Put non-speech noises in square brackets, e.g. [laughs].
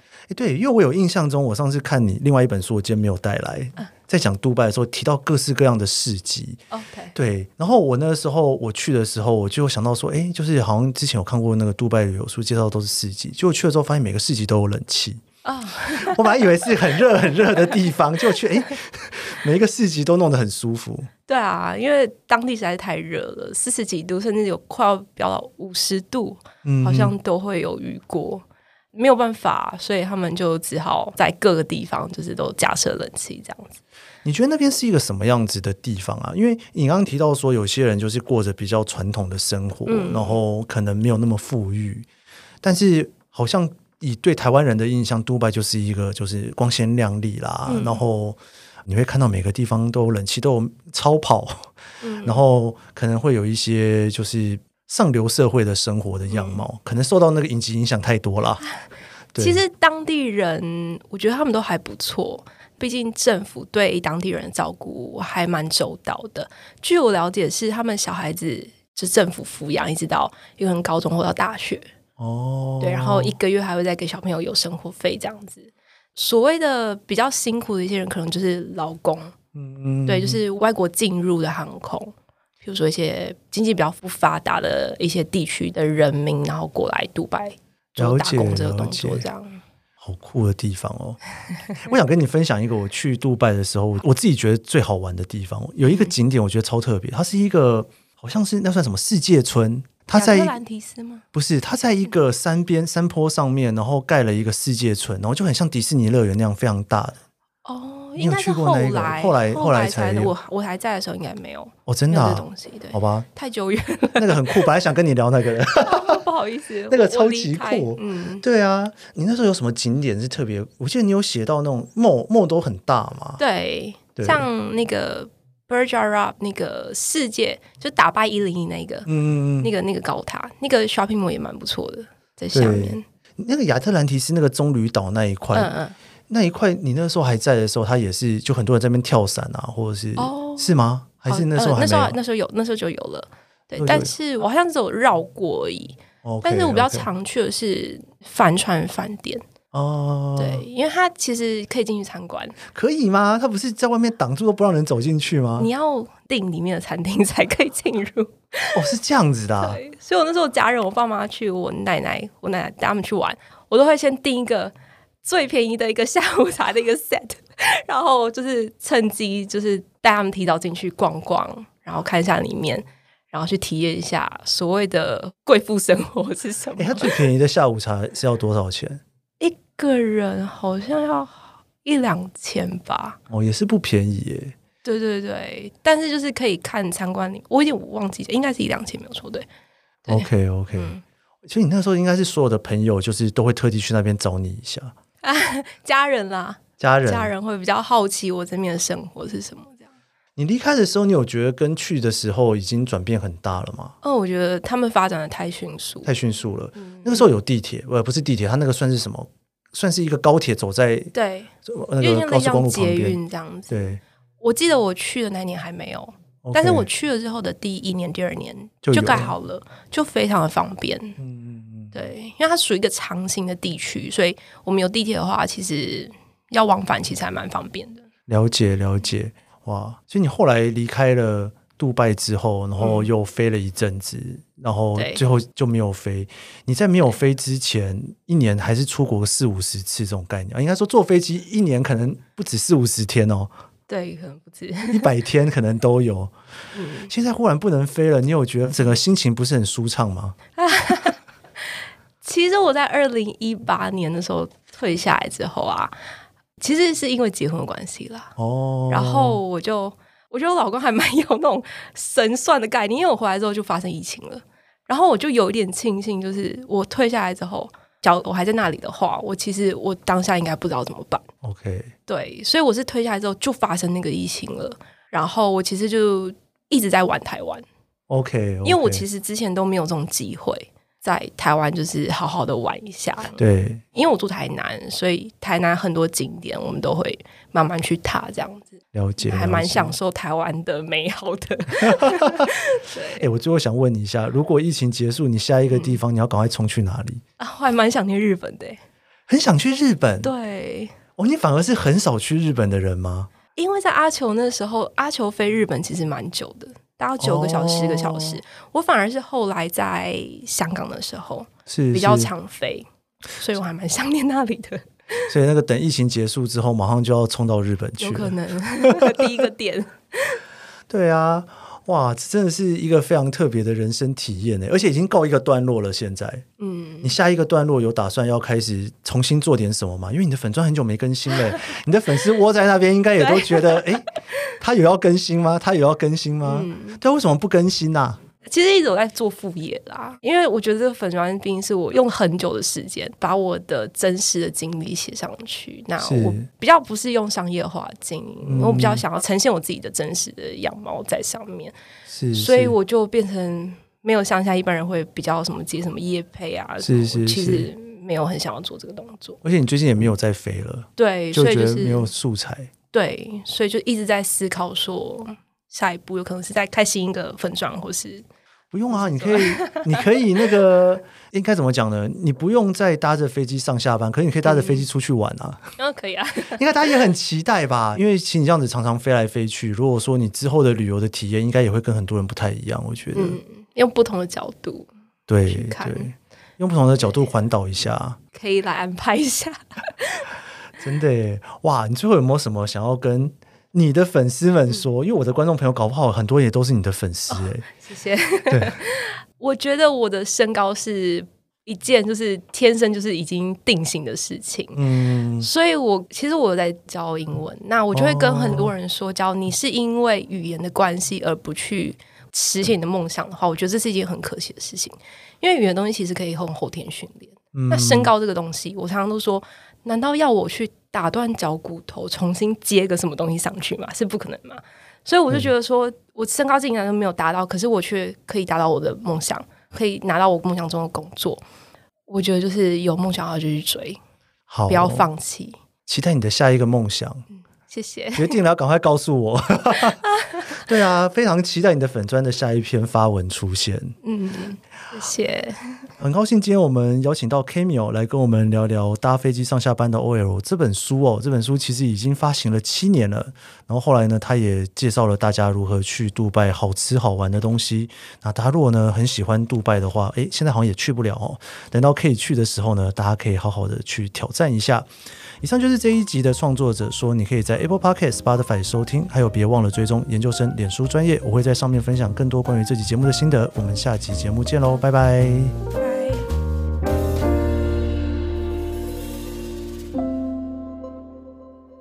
诶，对，因为我有印象中，我上次看你另外一本书，我今天没有带来，嗯在讲杜拜的时候提到各式各样的市集， OK，对，然后我那个时候我去的时候，我就想到说，哎，就是好像之前有看过那个杜拜旅游书介绍都是市集，结果去了之后发现每个市集都有冷气。啊 [laughs] 我本来以为是很热很热的地方，结果去哎，诶 [laughs] 每一个市集都弄得很舒服。对啊，因为当地实在是太热了，四十几度，甚至有快要飙到五十度，嗯好像都会有遇过，没有办法，所以他们就只好在各个地方就是都架设冷气这样子。你觉得那边是一个什么样子的地方啊？因为你刚刚提到说，有些人就是过着比较传统的生活，嗯然后可能没有那么富裕，但是好像以对台湾人的印象，杜拜就是一个就是光鲜亮丽啦，嗯然后你会看到每个地方都有冷气，都有超跑，嗯然后可能会有一些就是上流社会的生活的样貌，可能受到那个影集影响太多啦。嗯对其实当地人，我觉得他们都还不错。毕竟政府对当地人的照顾还蛮周到的。据我了解，是他们小孩子就政府抚养，一直到有可能高中或到大学，哦，对，然后一个月还会再给小朋友有生活费这样子。所谓的比较辛苦的一些人，可能就是劳工，嗯，对，就是外国进入的航空，比如说一些经济比较不发达的一些地区的人民，然后过来杜拜做了打解工这个了动作，解这样。好酷的地方哦！我想跟你分享一个我去杜拜的时候，我自己觉得最好玩的地方，有一个嗯景点我觉得超特别，它是一个好像是那算什么世界村，它在亚一特兰提嗯斯吗？不是它在一个山边山坡上面，然后盖了一个世界村，然后就很像迪士尼乐园那样非常大的哦，你应有该去是过那后一个来，后来后后来才才有我我还在的时候应该没有，哦，真没的、有这啊东西，对好，吧，太久远了， [laughs] 那个很酷，本来想跟你聊那个的，不好意思，那个我超离级开酷嗯， [laughs] 对啊，你那时候有什么景点是特别？我记得你有写到那种梦梦都很大嘛，对，对像那个 Burj Arab 那个世界就打败一零一那个、嗯，那个那个高塔，那个 shopping mall 也蛮不错的，在下面，那个亚特兰提斯那个棕榈岛那一块，嗯嗯，那一块你那时候还在的时候，它也是就很多人在那边跳伞啊，或者是、哦是吗？还是那时候呃那还没时有？候那时候有那时候就有了。对那时候，有但是我好像只有绕过而已。哦 OK，但是我比较 OK 常去的是帆船饭店，哦，对，，因为它其实可以进去参观，可以吗？它不是在外面挡住都不让人走进去吗？你要订里面的餐厅才可以进入。哦，是这样子的啊、对，所以我那时候家人，我爸妈去，我奶奶，我奶奶带他们去玩，我都会先订一个最便宜的一个下午茶的一个 set，然 [laughs] 后就是趁机就是带他们提早进去逛逛，然后看一下里面，然后去体验一下所谓的贵妇生活是什么。哎，它最便宜的下午茶是要多少钱？一个人好像要一两千吧。哦，也是不便宜耶。对对对，但是就是可以看参观里，我有点忘记，应该是一两千没有错，对，对嗯 OK OK，、所以你那时候应该是所有的朋友就是都会特地去那边找你一下，啊家人啦，家人。家人会比较好奇我这边的生活是什么这样。你离开的时候，你有觉得跟去的时候已经转变很大了吗？嗯，我觉得他们发展的太迅速，太迅速了。嗯那个时候有地铁，呃，不是地铁，它那个算是什么？算是一个高铁走在对，呃因那为个像高类像速公路旁捷边。运这样子。对我记得我去的那一年还没有， ，OK，但是我去了之后的第一年、第二年就有就盖了好了，就非常的方便。嗯嗯对，因为它属于一个长型的地区，所以我们有地铁的话，其实要往返其实还蛮方便的。了解了解，哇！所以你后来离开了杜拜之后，然后又飞了一阵子，然嗯后对最后就没有飞。你在没有飞之前，一年还是出国四五十次这种概念，啊应该说坐飞机一年可能不止四五十 [laughs] 天哦，对，可能不止。一百天可能都有。嗯现在忽然不能飞了，你有觉得整个心情不是很舒畅吗？ [laughs] 其实我在二零一八年的时候退下来之后啊，其实是因为结婚的关系啦。哦，然后我就我觉得我老公还蛮有那种神算的概念，因为我回来之后就发生疫情了，然后我就有一点庆幸，就是我退下来之后，假如我还在那里的话，我其实我当下应该不知道怎么办。 OK，对，所以我是退下来之后就发生那个疫情了，然后我其实就一直在玩台湾， OK，因为我其实实之前都没有这种机会在台湾就是好好的玩一下。对因为我住台南，所以台南很多景点我们都会慢慢去踏，这样子了解，还蛮了解享受台湾的美好的。 [laughs] 哎、我最后想问你一下，如果疫情结束，你下一个地嗯方你要赶快冲去哪里？啊，我还蛮想念日本的欸。很想去日本。对，哦，你反而是很少去日本的人吗？因为在阿球那时候，阿球飞日本其实蛮久的，大概九个小时、哦十个小时。我反而是后来在香港的时候是比较是常飞，所以我还蛮想念那里的。所以那个等疫情结束之后，马上就要冲到日本去有了。可 [laughs] 能第一个点，对啊，哇，这真的是一个非常特别的人生体验欸呢，而且已经告一个段落了。现在嗯，你下一个段落有打算要开始重新做点什么吗？因为你的粉钻很久没更新 [laughs] 了，你的粉丝窝在那边应该也都觉得，哎，他有要更新吗？他有要更新吗？嗯对啊，为什么不更新呐、其实一直有在做副业啦，因为我觉得这个粉砖毕竟是我用很久的时间把我的真实的经历写上去。那是嗯我比较不是用商业化经营，我比较想要呈现我自己的真实的样貌在上面，是，所以是我就变成没有像像一般人会比较什么接什么业配啊，什么是是我其是实没有很想要做这个动作。而且你最近也没有再飞了，对，就所以觉就得是没有素材。对， [laughs] 所以就一直在思考说下一步有可能是在开新一个粉砖，或是不用啊，你可以，你可以那个应该怎么讲呢？你不用再搭着飞机上下班，可是你可以搭着飞机出去玩啊。嗯，可以啊，应该大家也很期待吧？因为其实你这样子常常飞来飞去，如果说你之后的旅游的体验，应该也会跟很多人不太一样。我觉得，嗯，用不同的角度对去看对，用不同的角度环岛一下，可以来安排一下。真的耶哇！你最后有没有什么想要跟你的粉丝们嗯说？因为我的观众朋友搞不好很多也都是你的粉丝哎、谢谢。 [laughs] 我觉得我的身高是一件就是天生就是已经定型的事情，[laughs] 嗯，所以我其实我有在教英文，那我就会跟很多人说，教你是因为语言的关系而不去实现你的梦想的话，我觉得这是一件很可惜的事情，因为语言的东西其实可以用后天训练。那身高这个东西，我常常都说，难道要我去打断脚骨头，重新接个什么东西上去吗？是不可能嘛。所以我就觉得说，我身高竟然都没有达到，可是我却可以达到我的梦想，可以拿到我梦想中的工作。我觉得就是有梦想要就去追，好，不要，放弃。期待你的下一个梦想。 [laughs] 谢谢，决定了，要赶快告 [laughs] 诉我。对啊，非常期待你的粉砖的下一篇发文出现。嗯，谢谢，很高兴今天我们邀请到 Camio 来跟我们聊聊搭飞机上下班的 OL 这本书哦。这本书其实已经发行了七年了，然后后来呢，他也介绍了大家如何去杜拜好吃好玩的东西。那大家如果呢很喜欢杜拜的话，诶，现在好像也去不了哦。等到可以去的时候呢，大家可以好好的去挑战一下。以上就是这一集的创作者说，你可以在 Apple Podcast、Spotify 收听，还有别忘了追踪研究生脸书专业，我会在上面分享更多关于这期节目的心得。我们下期节目见喽，拜拜。拜。